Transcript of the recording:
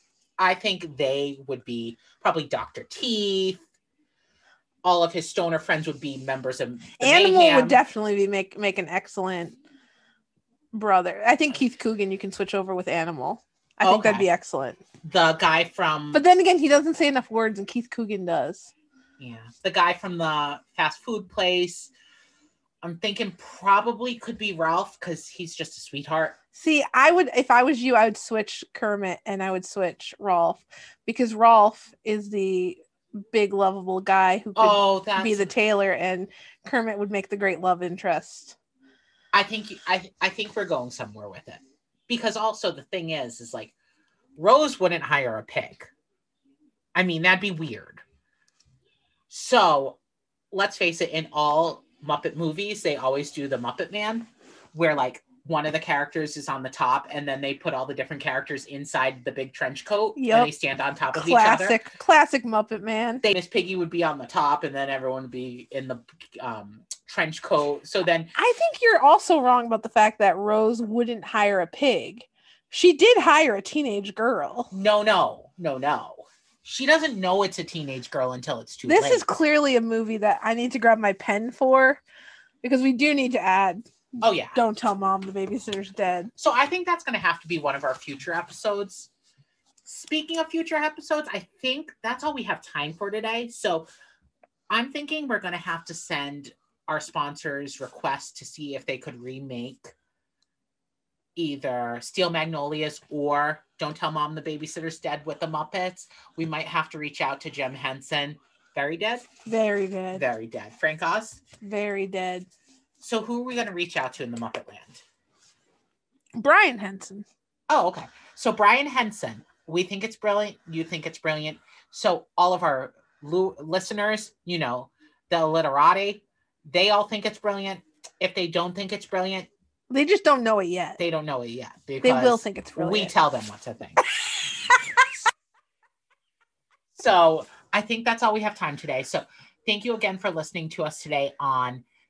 I think they would be probably Doctor Teeth. All of his stoner friends would be members of the Animal Mayhem. would definitely be make make an excellent brother. I think Keith Coogan you can switch over with Animal. I think that'd Okay. be excellent. the guy from But then again, he doesn't say enough words and Keith Coogan does. yeah, the guy from the fast food place. I'm thinking probably could be Ralph because he's just a sweetheart. See, I would if I was you, I would switch Kermit and I would switch Rolf because Rolf is the big lovable guy who could Oh, that's be the tailor and Kermit would make the great love interest. I think you- I I think we're going somewhere with it. Because also the thing is is like Rose wouldn't hire a pig. I mean, that'd be weird. So, let's face it in all Muppet movies, they always do the Muppet Man where like one of the characters is on the top, and then they put all the different characters inside the big trench coat, Yep. and they stand on top of each other. Classic, classic Muppet Man. They, Miss Piggy would be on the top, and then everyone would be in the um, trench coat. So then, I think you're also wrong about the fact that Rose wouldn't hire a pig. She did hire a teenage girl. no, no, no, no. She doesn't know it's a teenage girl until it's too This late. is clearly a movie that I need to grab my pen for because we do need to add oh yeah. Don't Tell Mom the Babysitter's Dead. So I think that's going to have to be one of our future episodes. Speaking of future episodes, I think that's all we have time for today. So I'm thinking we're going to have to send our sponsors requests to see if they could remake either Steel Magnolias or Don't Tell Mom the Babysitter's Dead with the Muppets. We might have to reach out to Jim Henson. Very dead? Very dead. Very dead. Frank Oz? Very dead. So who are we going to reach out to in the Muppet Land? Brian Henson. Oh, okay. So Brian Henson, we think it's brilliant. You think it's brilliant. So all of our lu- listeners, you know, the literati, they all think it's brilliant. If they don't think it's brilliant, They just don't know it yet. they don't know it yet because They will think it's really we tell them what to think. so I think that's all we have time today. So thank you again for listening to us today on